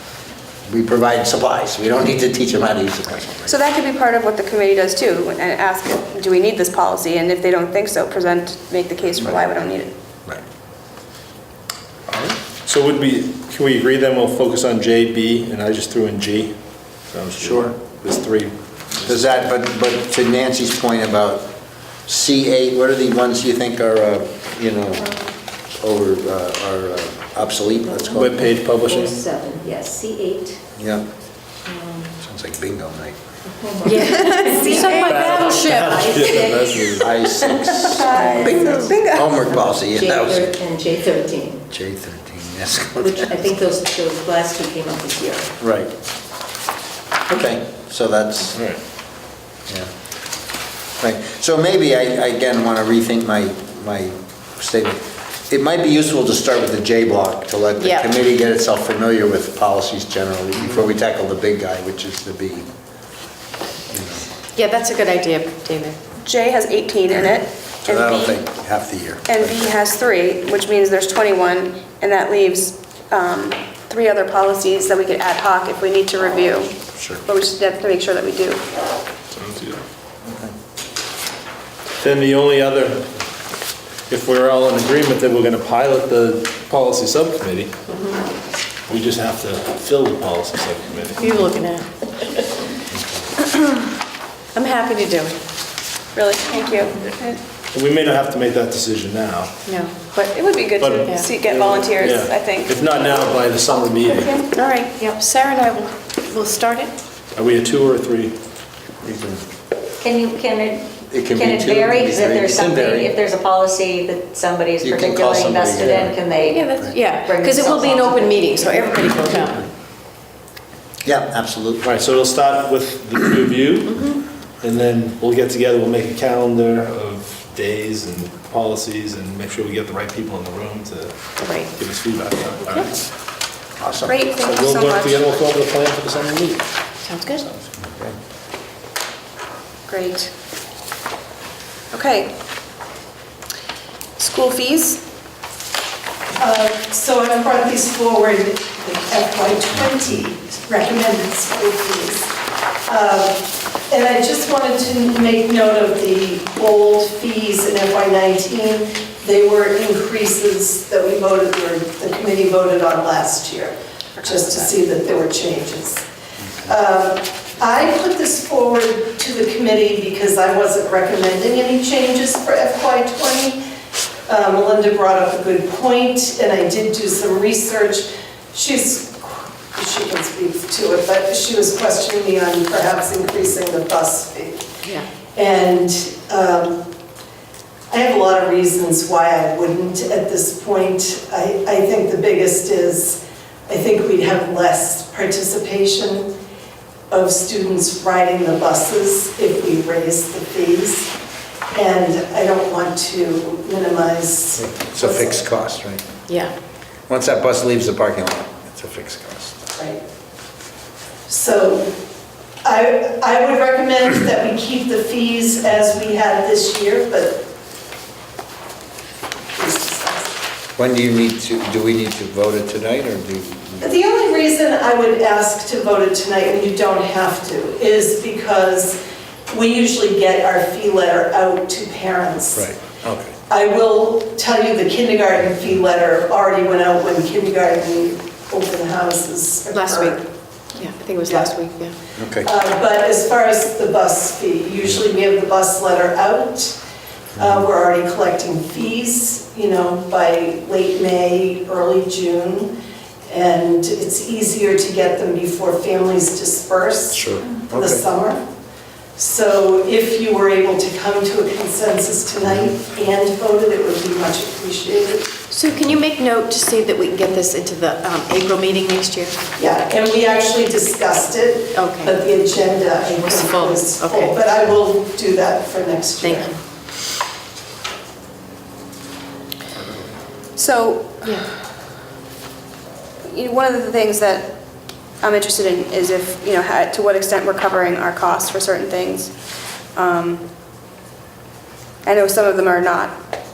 We provide supplies, we don't need to teach them how to use a pencil. right? So that could be part of what the committee does too, and ask, do we need this policy? And if they don't think so, present, make the case for why we don't need it. Right. So would we, can we agree then we'll focus on J, B, and I just threw in G? Sounds good. Sure. There's three. Does that, but, but to Nancy's point about C8, what are the ones you think are, uh, you know, over, uh, are uh, obsolete, let's call it? Webpage publishing? Or seven, yes, C8. Yeah. Um, Sounds like bingo night. Suck my battleship. Yeah, that's it. I6. Bingo. Bingo. Homework policy, yeah, that was J13 and J13, J13, yes. which I think those, those last two came up this year. Right. Okay, so that's, All right. Yeah. Right, so maybe I, I again want to rethink my, my statement. It might be useful to start with the J block, to let the Yeah. committee get itself familiar with policies generally before we tackle the big guy, which is the B. you know. Yeah, that's a good idea, David. J has 18 in it, So that'll and take B, half the year. and B has three, which means there's 21, and that leaves um, three other policies that we could ad hoc if we need to review. Sure. But we just have to make sure that we do. Sounds good. Then the only other, if we're all in agreement that we're gonna pilot the policy subcommittee, we just have to fill the policy Who subcommittee. are you looking at? I'm happy to do it. Really, thank you. And We may not have to make that decision now. No. But it would be good But- to see, get volunteers, Yeah. I think. If not now, by the summer meeting. All right, yep, Sarah and I will, will start it. Are we a two or a three? You can- Can you, can It it, can can be it two, it vary? can be Is if three. It there's can something, vary. if there's a policy that somebody is You can call particularly somebody, invested yeah. in, can they? Yeah, that's, yeah, because it will be an open meeting, so everybody can come. Yeah, absolutely. All right, so it'll start with the two of you, Mm-hmm. and then we'll get together, we'll make a calendar of days and policies, and make sure we get the right people in the room to Right. give us feedback. All right. So Awesome. Great, thank you so we'll work together, much. we'll come up with a plan for the summer meeting. Sounds good. Great. Okay. School fees? Uh, So I brought these forward, the FY '20 recommended school fees. Um, And I just wanted to make note of the old fees in FY '19. They were increases that we voted, or the committee voted on last year, just to see that there were changes. Um, I put this forward to the committee because I wasn't recommending any changes for FY '20. Uh, Melinda brought up a good point, and I did do some research. She's, she can speak to it, but she was questioning me on perhaps increasing the bus fee. Yeah. And um, I have a lot of reasons why I wouldn't at this point. I, I think the biggest is, I think we'd have less participation of students riding the buses if we raise the fees. And I don't want to minimize. It's a fixed cost, right? Yeah. Once that bus leaves the parking lot, it's a fixed cost. Right. So I, I would recommend that we keep the fees as we had this year, but. When do you need to, do we need to vote it tonight, or do? But The only reason I would ask to vote it tonight, and you don't have to, is because we usually get our fee letter out to parents. Right, okay. I will tell you, the kindergarten fee letter already went out when kindergarten open houses Last week. occurred. Yeah, I think it was last week, yeah. Okay. Uh, But as far as the bus fee, usually we have the bus letter out. Mm-hmm. Uh, We're already collecting fees, you know, by late May, early June, and it's easier to get them before families disperse Sure, for the okay. summer. So if you were able to come to a consensus tonight and vote it, it would be much appreciated. Sue, can you make note to see that we can get this into the um, April meeting next year? Yeah, and we actually discussed it. Okay. But the agenda, I think, Was full, was okay. full. But I will do that for next year. Thank you. So Yeah. you know, one of the things that I'm interested in is if, you know, how- to what extent we're covering our costs for certain things. Um, I know some of them are not